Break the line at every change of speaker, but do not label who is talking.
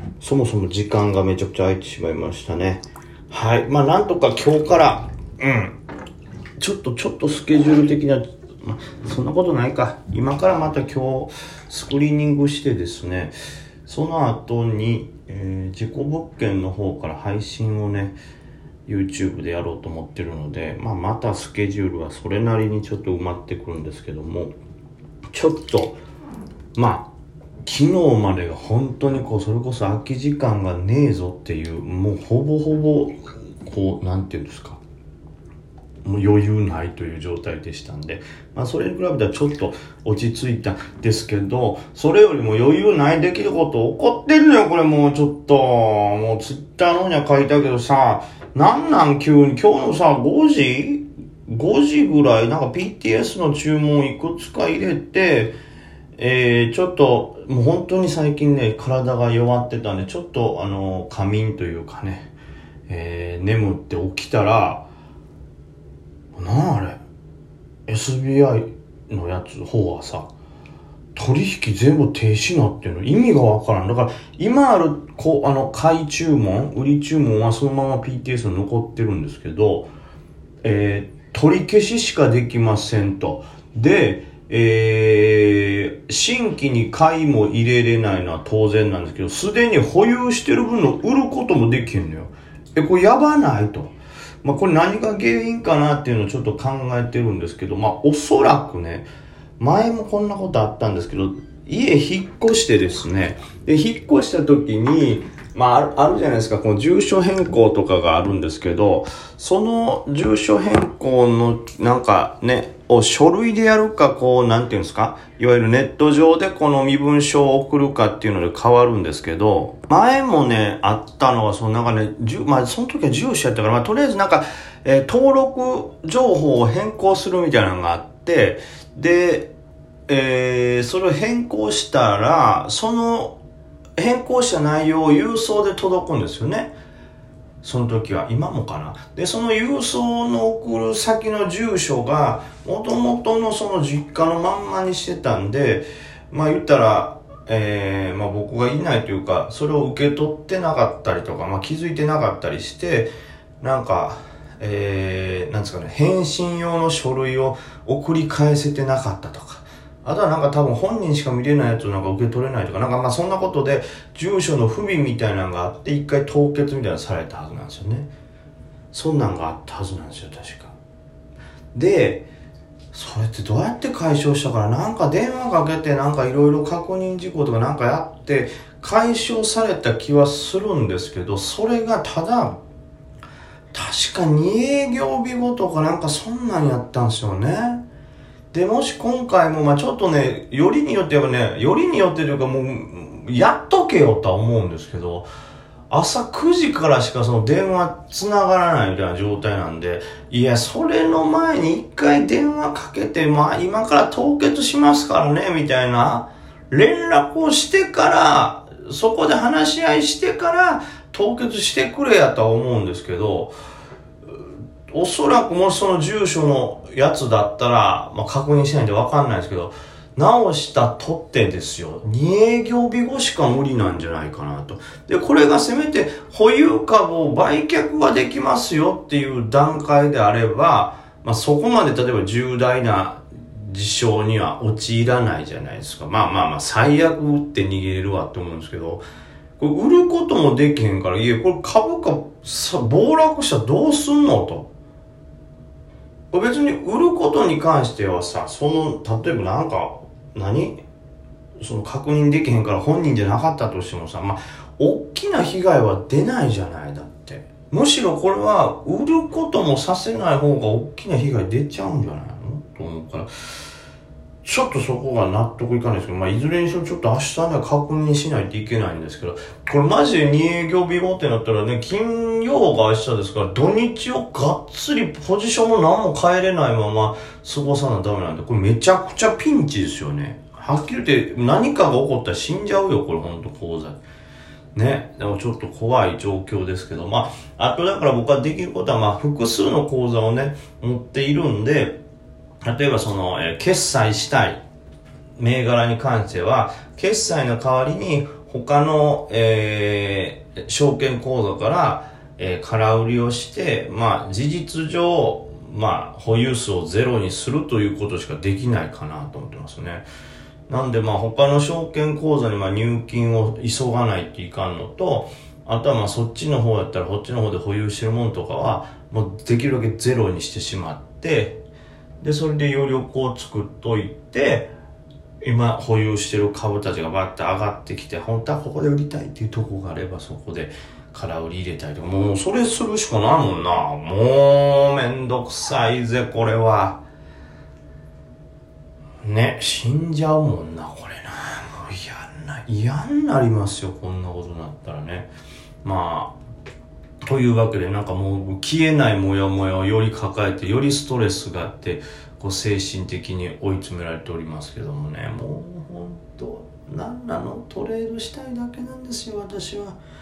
そもそも時間がめちゃくちゃ空いてしまいましたね。はい。まあなんとか今日から、うん。ちょっと、ちょっとスケジュール的には、まあ、そんなことないか。今からまた今日、スクリーニングしてですね、その後に、えー、自己物件の方から配信をね、YouTube でやろうと思ってるので、まあ、またスケジュールはそれなりにちょっと埋まってくるんですけども、ちょっと、まあ、昨日までが本当にこう、それこそ空き時間がねえぞっていう、もうほぼほぼ、こう、何て言うんですか、もう余裕ないという状態でしたんで、まあ、それに比べたらちょっと落ち着いたんですけど、それよりも余裕ないできること起こってるのよ、これもうちょっと。もうツイッターのには書いたけどさ、なんなん急に、今日のさ、5時 ?5 時ぐらい、なんか PTS の注文いくつか入れて、えー、ちょっと、もう本当に最近ね、体が弱ってたんで、ちょっとあの、仮眠というかね、えー、眠って起きたら、なんあれ ?SBI のやつ、方はさ、取引全部停止なっていうの意味がわからん。だから、今ある、こう、あの、買い注文、売り注文はそのまま PTS に残ってるんですけど、えー、取り消ししかできませんと。で、えー、新規に買いも入れれないのは当然なんですけど、すでに保有してる分の売ることもできるのよ。え、これやばないと。まあ、これ何が原因かなっていうのをちょっと考えてるんですけど、まあ、おそらくね、前もこんなことあったんですけど、家引っ越してですね、で、引っ越した時に、まあ、あるじゃないですか、この住所変更とかがあるんですけど、その住所変更の、なんかね、を書類でやるか、こう、なんていうんですか、いわゆるネット上でこの身分証を送るかっていうので変わるんですけど、前もね、あったのは、そのなんかね、まあ、その時は住所やったから、まあ、とりあえずなんか、えー登録情報を変更するみたいなのがあって、で、えーそれを変更したら、その変更した内容を郵送で届くんですよね。その時は、今もかな。で、その郵送の送る先の住所が、元々のその実家のまんまにしてたんで、まあ言ったら、えーまあ僕がいないというか、それを受け取ってなかったりとか、まあ気づいてなかったりして、なんか、えー、なんですかね、返信用の書類を送り返せてなかったとか、あとはなんか多分本人しか見れないやつをなんか受け取れないとか、なんかまあそんなことで住所の不備みたいなのがあって一回凍結みたいなのされたはずなんですよね。そんなんがあったはずなんですよ、確か。で、それってどうやって解消したからなんか電話かけてなんかいろいろ確認事項とかなんかやって解消された気はするんですけど、それがただ、確か2営業日後とかなんかそんなんやったんですよね。で、もし今回も、まあちょっとね、よりによってやっぱね、よりによってというかもう、やっとけよとは思うんですけど、朝9時からしかその電話繋がらないみたいな状態なんで、いや、それの前に一回電話かけて、まあ今から凍結しますからね、みたいな連絡をしてから、そこで話し合いしてから凍結してくれやとは思うんですけど、おそらくもしその住所のやつだったら、まあ、確認しないんでわかんないですけど、直したとってですよ、2営業日後しか無理なんじゃないかなと。で、これがせめて保有株を売却はできますよっていう段階であれば、まあ、そこまで例えば重大な事象には陥らないじゃないですか。まあまあまあ、最悪打って逃げれるわって思うんですけど、これ売ることもできへんから、いや、これ株価暴落したらどうすんのと。別に売ることに関してはさ、その、例えばなんか、何？その確認できへんから本人じゃなかったとしてもさ、まあ、大きな被害は出ないじゃない、だって。むしろこれは、売ることもさせない方が大きな被害出ちゃうんじゃないの？と思うから、ちょっとそこが納得いかないですけど、まあ、いずれにしろちょっと明日には確認しないといけないんですけど、これマジで2営業日後ってなったらね、金曜が明日ですから、土日をがっつりポジションも何も変えれないまま過ごさなダメなんで、これめちゃくちゃピンチですよね。はっきり言って何かが起こったら死んじゃうよ、これほんと講座。ね、でもちょっと怖い状況ですけど、まあ、あとだから僕はできることは、まあ、複数の口座をね、持っているんで、例えばその、えー、決済したい銘柄に関しては、決済の代わりに他の、えー、証券口座から、えー、空売りをして、まあ、事実上、まあ、保有数をゼロにするということしかできないかなと思ってますね。なんでまあ他の証券口座にまあ入金を急がないといかんのと、あとはまあそっちの方やったらこっちの方で保有してるものとかはもうできるだけゼロにしてしまって、で、それで余力を作っといて、今保有してる株たちがバッて上がってきて、本当はここで売りたいっていうとこがあればそこで空売り入れたりとか、もうそれするしかないもんな。もうめんどくさいぜ、これは。ね、死んじゃうもんな、これな。もう嫌な、嫌になりますよ、こんなことになったらね。まあ、というわけで、なんかもう消えないモヤモヤをより抱えて、よりストレスがあって、こう精神的に追い詰められておりますけどもね、もう本当、なんなの？トレードしたいだけなんですよ、私は。